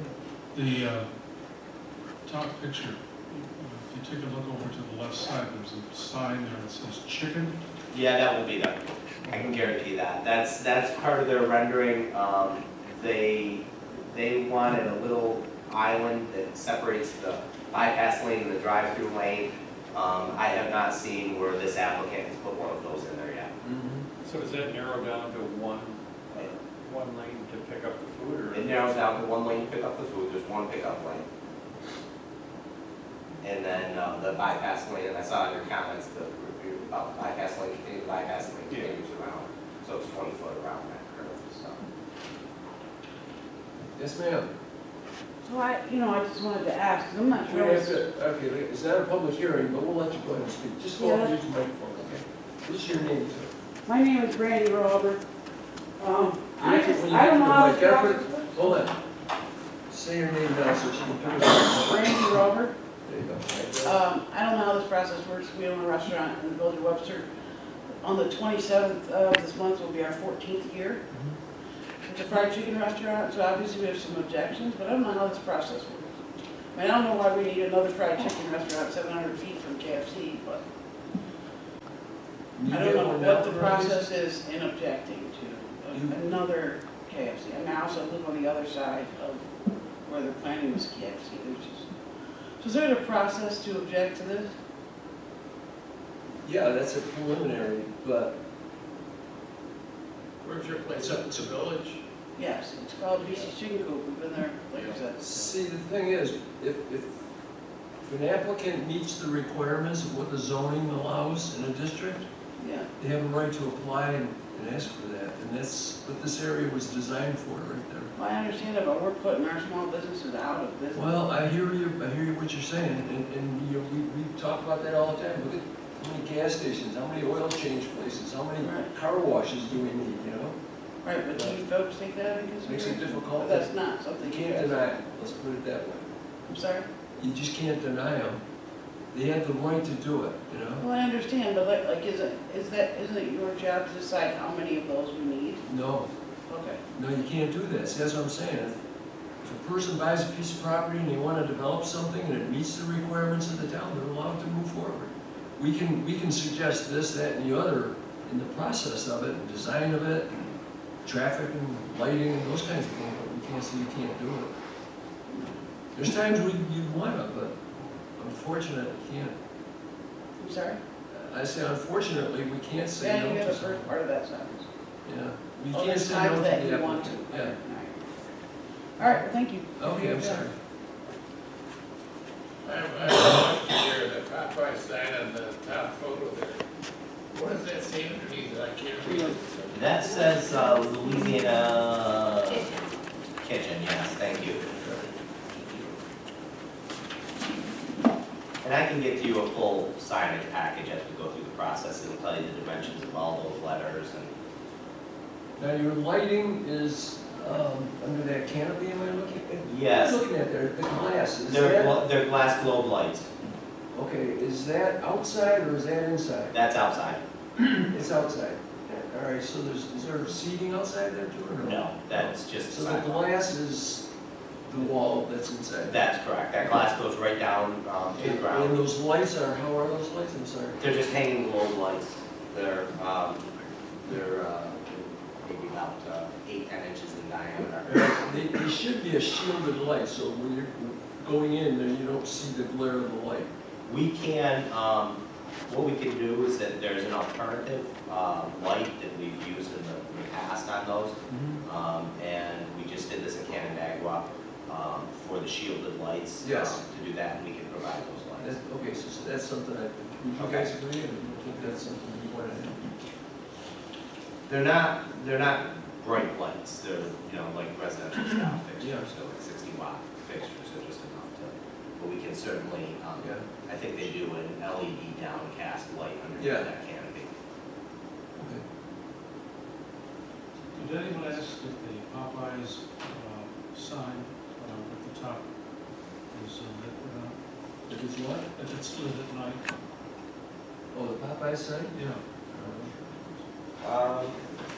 The uh, top picture, uh, if you take a look over to the left side, there's a sign there that says chicken. Yeah, that will be them. I can guarantee that. That's, that's part of their rendering. Um, they, they wanted a little island that separates the bypass lane and the drive-through lane. Um, I have not seen where this applicant has put one of those in there yet. So is that narrowed down to one, uh, one lane to pick up the food or? It narrows down to one lane to pick up the food, there's one pickup lane. And then, um, the bypass lane, and I saw in your comments, the review about the bypass lane, continue the bypass lane Yeah. continues around. So it's twenty foot around that curve, so. Yes, ma'am. So I, you know, I just wanted to ask, 'cause I'm not We don't sure. have what's- to- Okay, wait, it's not a public hearing, but we'll let you go ahead and speak. Just go up Yeah. and use the microphone, okay? What's your name, sir? My name is Brandy Robert. Um, I Can you- just, when you I get don't to know the how mic, this gotta process put- works. Hold on. Say your name now so she can put it on. Brandy Robert, There you go. right there. um, I don't know how this process works. We own a restaurant in the village of Webster. On the twenty-seventh of this month will be our fourteenth year. Mm-hmm. It's a fried chicken restaurant, so obviously we have some objections, but I don't know how this process works. I mean, I don't know why we need another fried chicken restaurant seven hundred feet from KFC, but You I get don't know one now, what the please? process is in objecting to another KFC. And I also live on the other side of where they're planning this KFC, which is, so is there a process to object to this? Yeah, that's a preliminary, but Where's your place? Up It's a village? Yes, it's called BC Chicken Coop, we've been there, like I said. see, the thing is, if, if, if an applicant meets the requirements of what the zoning allows in a district, Yeah, they have a right to apply and and ask for that, and that's what this area was designed for, right there. well, I understand that, but we're putting our small businesses out of business. Well, I hear you, I hear you what you're saying, and, and you, we, we talk about that all the time, look at how many gas stations, how many oil change places, how many Right. car washes do we need, you know? Right, but do you folks take that into Makes it consideration? difficult, That's you not something you can't guys, deny it, let's put it that way, I'm sorry? you just can't deny them, they have the right to do it, you know? Well, I understand, but like, like, is it, is that, isn't it your job to decide how many of those we need? No, Okay. no, you can't do that, see, that's what I'm saying, if if a person buys a piece of property and they wanna develop something and it meets the requirements of the town, they're allowed to move forward. We can, we can suggest this, that, and the other in the process of it, and design of it, traffic and lighting and those kinds of things, but we can't say you can't do it. There's times we, you wanna, but unfortunately, you can't. I'm sorry? I say unfortunately, we can't say Yeah, no you got to the first something. part of that sentence. Yeah, we Oh, can't there's say no to times the that you want to. applicant. All Yeah, right, All right, well, thank you. okay, I'm sorry. I have, I have a question here, the Popeye sign on the top photo there. What does that say underneath it? I can't read it. That says uh, Louisiana Kitchen, yes, thank you. And I can get you a full signage package as we go through the process and tell you the dimensions of all those letters and Now, your lighting is um, under that canopy, am I looking at? what am I yes, Looking at there, the glass, is they're, that, glo- they're glass globe lights. okay, is that outside or is that inside? That's outside. It's outside. Yeah, All right, so there's, is there seating outside there too or no? No, that's just So the sidewalk. glass is the wall that's inside? That's correct. That glass goes right down um, to the And and ground. those lights are, how are those lights? I'm sorry. They're just hanging globe lights. They're, um, they're uh, maybe about uh, eight, ten inches in diameter. They, they should be a shielded light, so when you're going in there, you don't see the glare of the light. We can, um, what we can do is that there's an alternative, um, light that we've used in the, in the past on those. Um, and we just did this in Canandaigua, um, for the shielded lights. Yes. um, To do that, and we can provide those That's, lights. okay, so so that's something I, would you Okay. guys agree, and I think that's something you want to do? They're not, they're not bright lights, they're, you know, like residential style fixtures, Yeah. so like sixty watt fixtures, so just enough to, but we can certainly, um, Yeah. I think they do an LED downcast light underneath Yeah. that canopy. Okay. Did anyone ask if the Popeyes uh, sign uh, at the top is uh, lit or If it's what? not? If it's lit at night, Oh, the Popeye sign? yeah. Uh, Um,